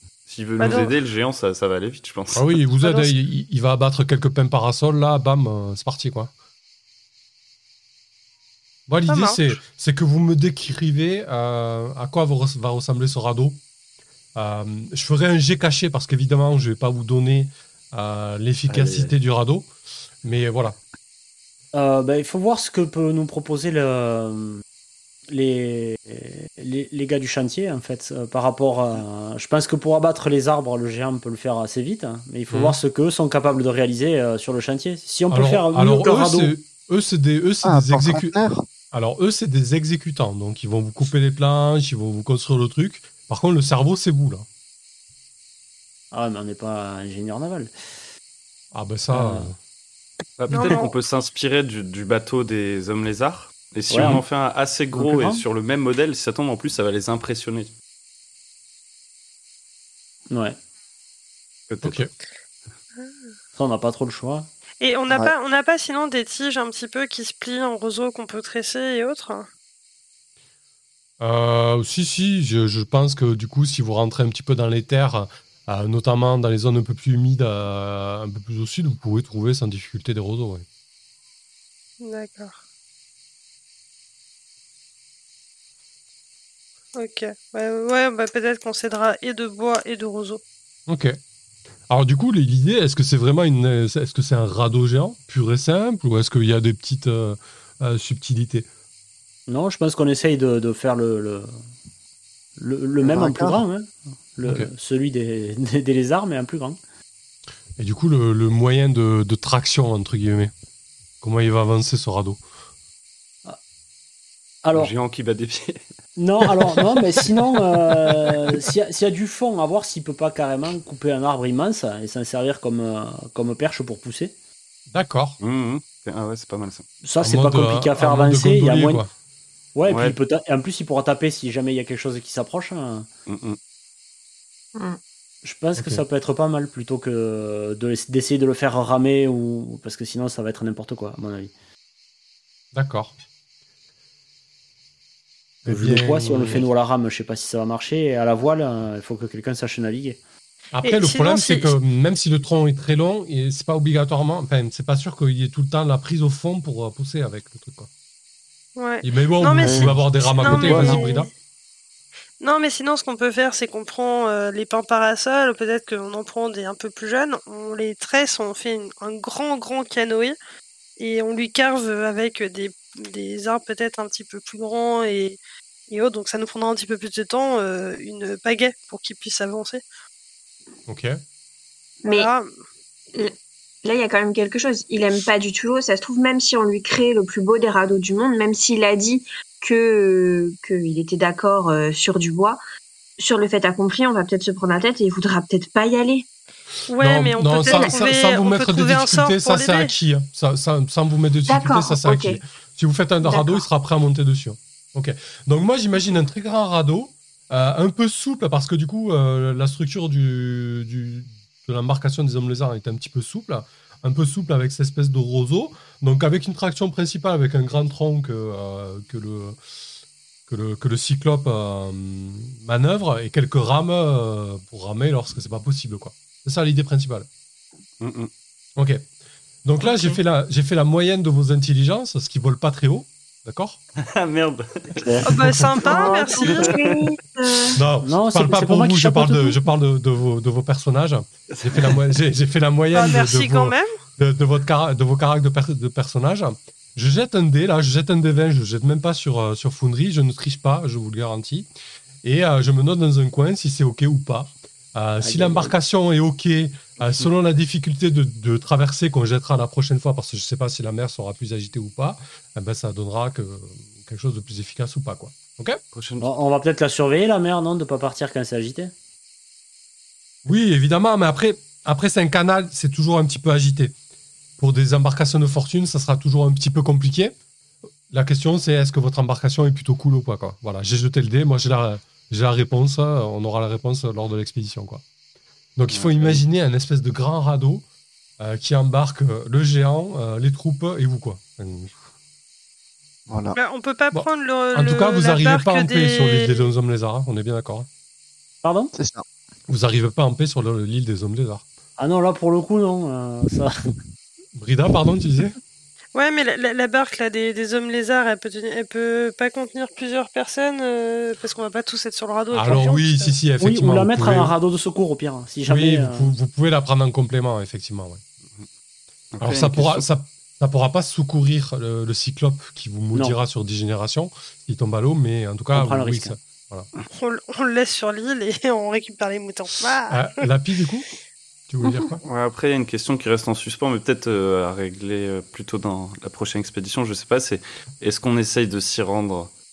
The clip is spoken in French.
S'il veut Bah nous non. aider, le géant, ça, ça va aller vite, je pense. Ah oui, il vous Ah aide, non, hein, il va abattre quelques pins parasols, là, bam, euh, c'est parti, quoi. Bon, l'idée, c'est, c'est que vous me décrivez euh, à quoi va, res- va ressembler ce radeau. Euh, je ferai un jet caché, parce qu'évidemment, je ne vais pas vous donner euh, l'efficacité du radeau. Mais voilà. Euh, bah, il faut voir ce que peut nous proposer le, les, les, les gars du chantier, en fait, euh, par rapport à... Je pense que pour abattre les arbres, le géant peut le faire assez vite, hein, mais il faut Mhm. voir ce qu'eux sont capables de réaliser euh, sur le chantier. Si on peut faire mieux alors radeau... c'est, eux, c'est des, eux, c'est Ah, des exécu- porte-conteneur. Alors, eux, c'est des exécutants. Donc, ils vont vous couper les planches, ils vont vous construire le truc. Par contre, le cerveau, c'est vous, là. Ah, mais on n'est pas ingénieur naval. Ah, ben ça. Euh, Bah, Peut-être qu'on peut s'inspirer du, du bateau des hommes lézards. Et si Ouais, on un- en fait un assez gros et sur le même modèle, si ça tombe en plus, ça va les impressionner. Ouais. Peut-être. ok. Ça, on n'a pas trop le choix. Et on n'a Ouais. pas, on n'a pas sinon des tiges un petit peu qui se plient en roseau qu'on peut tresser et autres? Euh, si, si, je, je pense que du coup, si vous rentrez un petit peu dans les terres, euh, notamment dans les zones un peu plus humides, euh, un peu plus au sud, vous pouvez trouver sans difficulté des roseaux. ouais. D'accord. Ok. Ouais, ouais bah, peut-être qu'on cédera et de bois et de roseau. Ok. Alors du coup, l'idée, est-ce que c'est vraiment une, est-ce que c'est un radeau géant pur et simple, ou est-ce qu'il y a des petites euh, euh, subtilités? Non, je pense qu'on essaye de, de faire le, le, le, le même en plus grand. hein. Le-. Celui des, des, des lézards, mais en plus grand. Et du coup, le, le moyen de, de traction entre guillemets, comment il va avancer ce radeau? Alors, Le géant qui bat des pieds. Non, alors, non, mais sinon, euh, s'il y, a- s'il y a du fond, à voir s'il peut pas carrément couper un arbre immense et s'en servir comme, euh, comme perche pour pousser. D'accord. Hum, hum. Ah ouais, c'est pas mal ça. Ça, c'est pas compliqué à faire avancer. Il y a moins... quoi. Ouais, et puis Ouais. il peut ta- en plus, il pourra taper si jamais il y a quelque chose qui s'approche. hein. Hum. Je pense que ça peut être pas mal plutôt que de- d'essayer de le faire ramer ou parce que sinon ça va être n'importe quoi à mon avis. D'accord. Eh Vu le poids, si on le fait nous à la rame, je sais pas si ça va marcher. Et à la voile, euh, il faut que quelqu'un sache naviguer. Après, Et le sinon, problème, c'est que même si le tronc est très long, c'est pas obligatoirement, enfin, c'est pas sûr qu'il y ait tout le temps la prise au fond pour euh, pousser avec le truc. Quoi. Ouais. Et- Mais bon, Non, mais si- pouvez avoir des rames à Non, côté, mais- vas-y, Brida. Non, mais sinon, ce qu'on peut faire, c'est qu'on prend euh, les pins parasols, peut-être qu'on en prend des un peu plus jeunes, on les tresse, on fait une- un grand, grand canoë, et on lui carve avec des, des arbres peut-être un petit peu plus grands et, et autres, donc ça nous prendra un petit peu plus de temps, euh, une pagaie pour qu'il puisse avancer. Ok. Mais là, il y a quand même quelque chose. Il aime pas du tout l'eau. Ça se trouve, même si on lui crée le plus beau des radeaux du monde, même s'il a dit que qu'il était d'accord euh, sur du bois, sur le fait accompli, on va peut-être se prendre la tête et il voudra peut-être pas y aller. Ouais, non, mais on non, peut sans, trouver, sans vous on peut mettre des trouver un sort difficultés, ça c'est acquis. hein. Ça- ça- sans vous mettre de difficultés, ça c'est acquis. Si vous faites un radeau, il sera prêt à monter dessus. Ok. Donc moi j'imagine un très grand radeau, euh, un peu souple parce que du coup euh, la structure du, du- de l'embarcation des hommes lézards est un petit peu souple, un peu souple avec cette espèce de roseau. Donc avec une traction principale avec un grand tronc que, euh, que le que le, que le cyclope euh, manœuvre et quelques rames euh, pour ramer lorsque c'est pas possible quoi. C'est ça l'idée principale. Hum, hum. Ok. Donc là, j'ai fait, la, j'ai fait la moyenne de vos intelligences, ce qui vole pas très haut. D'accord? Ah merde. Oh, bah, sympa, Oh, merci. Non, Non, je parle pas pour vous, je parle, de, tout. je parle de, de vos, de vos personnages. J'ai fait la, mo- j'ai, j'ai fait la moyenne Bah, de- merci de, quand vos, même. de, de votre de vos caractères de, per- de personnages. Je jette un dé, là, je jette un dé 20, je jette même pas sur, euh, sur Foundry, je ne triche pas, je vous le garantis. Et euh, je me note dans un coin si c'est OK ou pas. Euh, si l'embarcation est OK, euh, selon la difficulté de, de traverser qu'on jettera la prochaine fois, parce que je ne sais pas si la mer sera plus agitée ou pas, eh ben, ça donnera que, quelque chose de plus efficace ou pas. Quoi. OK? Prochaine On on va peut-être la surveiller la mer, non, de pas partir quand c'est agité? Oui, évidemment, mais après, après c'est un canal, c'est toujours un petit peu agité. Pour des embarcations de fortune, ça sera toujours un petit peu compliqué. La question, c'est est-ce que votre embarcation est plutôt cool ou pas quoi? Voilà, j'ai jeté le dé, moi j'ai la, j'ai la réponse, on aura la réponse lors de l'expédition. quoi. Donc il faut Ouais. imaginer un espèce de grand radeau euh, qui embarque euh, le géant, euh, les troupes et vous. quoi. Voilà. Bah, on peut pas Bon. prendre le. En tout le- cas, vous n'arrivez pas en paix sur l'île des hommes lézards, on est bien d'accord. hein. Pardon? C'est ça. Vous arrivez pas en paix sur le- l'île des hommes lézards. Ah non, là pour le coup, non. euh, ça... Brida, pardon, tu disais? Ouais, mais la, la- la barque là des, des hommes lézards, elle peut, tenir- elle peut pas contenir plusieurs personnes euh, parce qu'on va pas tous être sur le radeau. avec Alors oui, si, si, Oui, effectivement. ou la mettre pouvez- à un radeau de secours au pire, hein, si jamais. Oui, euh, vous, pou- vous pouvez la prendre en complément, effectivement. ouais. Alors ça pourra, ça, ça pourra pas secourir le, le cyclope qui vous maudira sur 10 générations s'il tombe à l'eau, mais en tout cas, On prend le oui, risque. ça- on, le laisse sur l'île et on récupère les moutons. Ah Ah, Lapi, du coup? Tu voulais dire quoi Ouais, après, il y a une question qui reste en suspens, mais peut-être euh, à régler euh, plutôt dans la prochaine expédition. Je sais pas, c'est est-ce qu'on essaye de s'y rendre